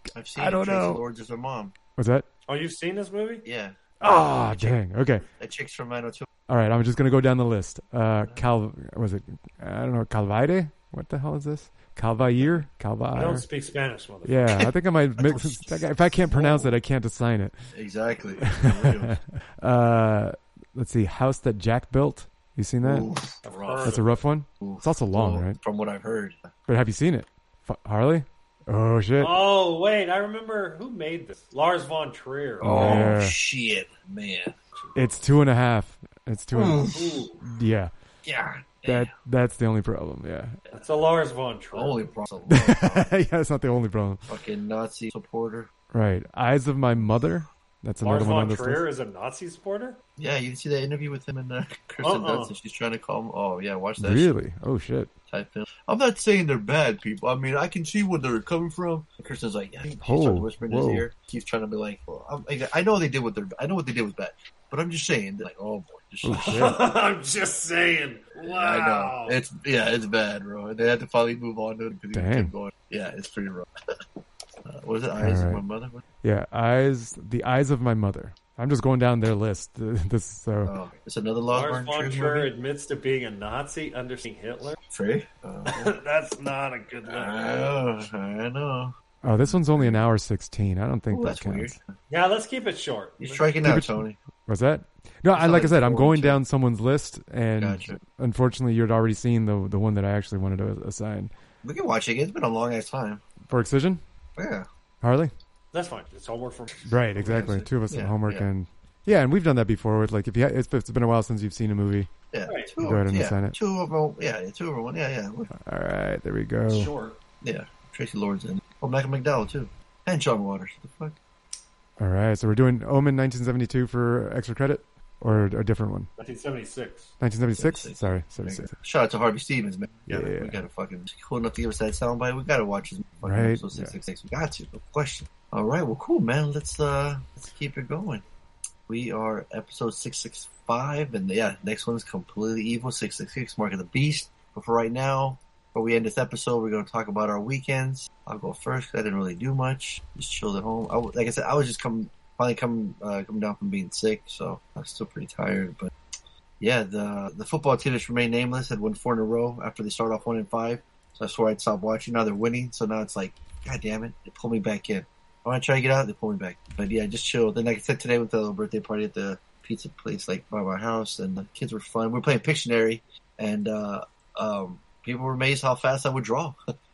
I've seen I don't it. Tracy know. Lords is her mom. what's that? oh, you've seen this movie? Yeah. Ah, dang. Okay. That chick's from 902. All right. I'm just going to go down the list. Uh, Cal, was it, I don't know, Calvaire? What the hell is this? Calvaire? I don't Calvaire. speak Spanish, mother. Yeah, I think I might mix. If I can't pronounce it, I can't assign it. Exactly. For real. Uh, let's see, house that Jack built. You seen that? Oof, rough. That's a rough one. Oof. It's also long, Well, right? From what I've heard. But have you seen it, F- Harley? Oh shit! Oh wait, I remember who made this. Lars von Trier. Oh, Yeah. shit, man. It's two and a half. It's two. And a half. Ooh, Yeah, God. that that's the only problem. Yeah, That's a Lars von Trier. Holy problem. yeah, it's not the only problem. fucking Nazi supporter. Right, Eyes of My Mother. That's another Lars one on von this Trier list. is a Nazi supporter. Yeah, you can see that interview with him and uh, Kristen Uh-uh. Dunst. and She's trying to call him. Oh, yeah, watch that. shit. Really? Oh shit! type film. I'm not saying they're bad people. I mean, I can see where they're coming from. Kristen's like, yeah, he Oh, starts whispering in his whoa. ear. He's trying to be like, well, I'm, I, I know they did what they're, I know what they did was bad, but I'm just saying, that, like, oh boy, Oh, shit. I'm just saying. Wow. I know. It's yeah, it's bad, bro. They had to finally move on to it because he Damn. kept going. Yeah, it's pretty rough. Uh, was it All eyes of right. my mother? Yeah, eyes. The eyes of my mother. I'm just going down their list. This so Oh, It's another Lars Lars von Trier Trier movie? admits to being a Nazi under seeing Hitler. Free? That's not a good Oh, one. I know. oh, this one's only an hour sixteen. I don't think Ooh, that that's counts. weird. Yeah, let's keep it short. You're striking Keep out, it- Tony. Was that? No, I, not like I like said, I'm four or going two. down someone's list, and Gotcha. unfortunately, you would already seen the the one that I actually wanted to assign We can watch it. It's been a long ass time. for excision. Yeah. Harley, That's fine. It's homework for me. right? Exactly. Two of us Yeah, at homework, yeah. and yeah, and we've done that before. With like, if you ha- if it's been a while since you've seen a movie, Yeah, two, go ahead and yeah, assign it. Two of them, yeah, yeah, two of them, yeah, yeah. All right, there we go. Oh. Short. Yeah, Tracy Lords in. it. Oh, Michael McDowell too, and John Waters. The fuck? All right, so we're doing Omen 1972 for extra credit, or a different one. 1976. 1976. Sorry, 76. Shout out to Harvey Stevens, man. Yeah. we gotta fucking cool enough to give us that soundbite. We gotta watch his fucking Right, episode six six six. We got to. No question. All right, well, cool, man. Let's uh, let's keep it going. We are episode six six five, and yeah, next one's completely evil six six six. Mark of the Beast. But for right now, before we end this episode, we're gonna talk about our weekends. I'll go first. 'cause I didn't really do much. Just chilled at home. I w like I said, I was just coming finally come uh, come down from being sick, so I'm still pretty tired, but. Yeah, the the football team that's remained nameless had won four in a row after they started off one and five. So I swore I'd stop watching. Now they're winning, so now it's like, God damn it, they pull me back in. I want to try to get out, they pull me back. But yeah, just chill. Then like I said today with the little birthday party at the pizza place like by my house and the kids were fun. We were playing Pictionary and uh um people were amazed how fast I would draw.